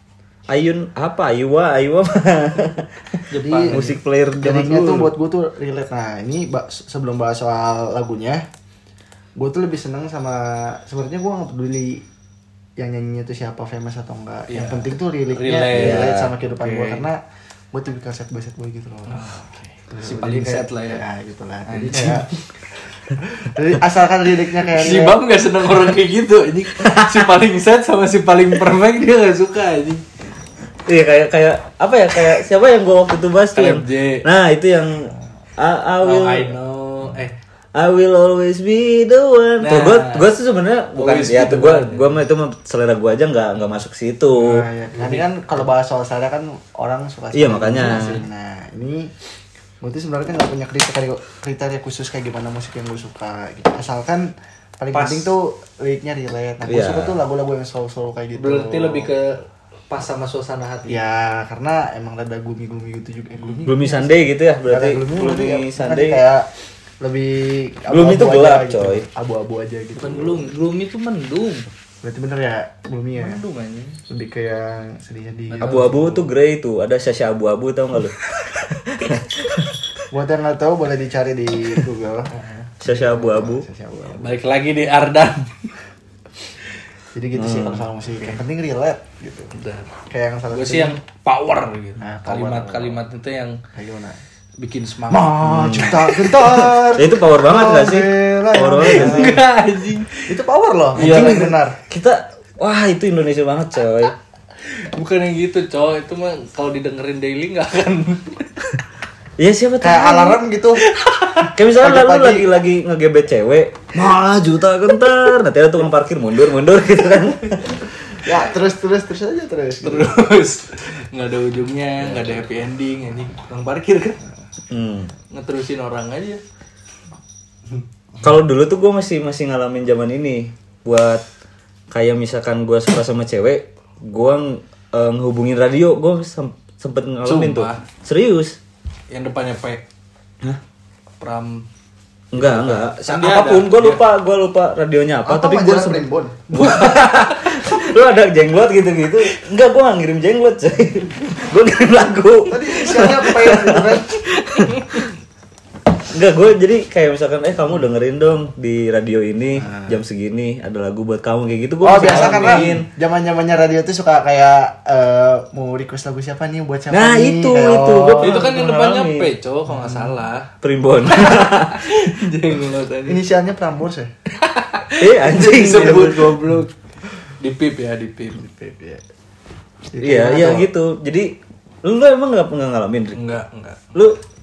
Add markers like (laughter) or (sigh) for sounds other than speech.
Ayun apa? Ayuwa, Ayuwa. Jadi Musik player zaman liriknya tuh dulu. buat gue tuh relate. Nah ini ba- sebelum bahas soal lagunya, gue tuh lebih seneng sama sebenarnya gue nggak peduli yang nyanyinya tuh siapa famous atau enggak. Yang Iya. penting tuh liriknya Relate. relate, sama kehidupan Oke. Ah, gue karena gue tipikal set by set boy gitu loh. Si paling set lah ya. gitu lah. Jadi kayak (laughs) Jadi asalkan liriknya kayak (laughs) Si relate. Bam gak seneng orang kayak gitu anjing. Si paling set sama si paling perfect dia gak suka anjing. Iya kayak kayak apa ya? Kayak siapa yang gua waktu itu bahas tuh? yang- Caleb J. Nah, itu yang I, I ya. Oh, will I know. Eh, I will always be the one. Tuh Nah. gue gue tuh sebenarnya bukan Always ya be tuh the gue one. gue mah itu mah selera gue aja nggak nggak masuk situ. Nah, ya. Nanti kan kalau bahas soal selera kan orang suka Iya, selera makanya. masing-masing. Nah ini gue tuh sebenarnya kan nggak punya kriteria kriteria khusus kayak gimana musik yang gue suka gitu. Asalkan paling Pas. penting tuh liriknya relate. Nah gue Iya. suka tuh lagu-lagu yang slow-slow kayak gitu. berarti lebih ke pas sama suasana hati. Ya karena emang ada gumi-gumi gitu juga. Eh, gloomy. Gloomy Sunday gitu ya berarti Ada gloomy, tapi ya, Gloomy Sunday. kayak lebih Gloomy abu-abu tuh aja gelap, gitu. coy. Abu-abu aja gitu. Bukan belum, belum itu mendung. Berarti bener ya gloomy ya. Mendung anjing. Lebih kayak sedih-sedih. gitu. Abu-abu tuh grey tuh ada Sasha abu-abu tau nggak lu? Buat yang nggak tahu boleh dicari di (laughs) Google. Sasha abu-abu. Sasha Abu. Balik lagi di Ardan. Jadi gitu sih kalau soal musik. Yang penting relate gitu. Udah. Kayak yang salah Gue sih yang power gitu. Nah, power. Kalimat-kalimat itu yang Kayak gimana? bikin semangat. Ma, cinta (laughs) gentar. Ya, itu power Hmm. banget gak sih? Bela yang Power banget gak sih? Enggak anjing. Itu power loh. Iya. Mungkin benar. Kita wah itu Indonesia banget coy. Bukan yang gitu, coy. Itu mah kalau didengerin daily nggak akan. (laughs) Iya siapa tahu. (laughs) Kayak alarm gitu. (laughs) Kayak misalnya lalu Pagi-pagi. lagi lagi ngegebet cewek, wah juta gentar. Nanti ada tukang parkir mundur mundur (laughs) gitu kan. Ya, terus terus terus aja terus. Terus nggak ada ujungnya, nggak ada happy ending anjing. Orang parkir kan Hmm. ngeterusin orang aja. Kalau dulu tuh gue masih masih ngalamin zaman ini buat kayak misalkan gue suka sama cewek, gue ngehubungin radio, gue sempet ngalamin Sumpah. tuh. Serius? Yang depannya P. Hah? Pram. Enggak, enggak. Kan dia Apapun ada- gue lupa, gue lupa Gitu. radionya apa, Oh, tapi gue sempet primbon. (laughs) lu ada jenglot gitu-gitu enggak gua nggak ngirim jenglot cuy (laughs) gua ngirim lagu (laughs) Tadi isinya apa ya? gitu (laughs) kan? enggak gua jadi kayak misalkan eh kamu dengerin dong di radio ini Ah. jam segini ada lagu buat kamu kayak gitu Oh gua masih kan, biasa karena ngalamin. zaman zamannya radio tuh suka kayak eh, mau request lagu siapa nih buat siapa Nah, nih. itu, Kayak, itu. oh, Hmm. itu kan yang depannya ngalamin. P, coy, kalau nggak salah. (laughs) primbon Jenglot tadi. (laughs) Inisialnya Prambors ya. (laughs) eh anjing disebut goblok. Di pip ya, di pip. iya iya gitu jadi lu nggak emang nggak nggak ngalamin Drik? Enggak, enggak. lu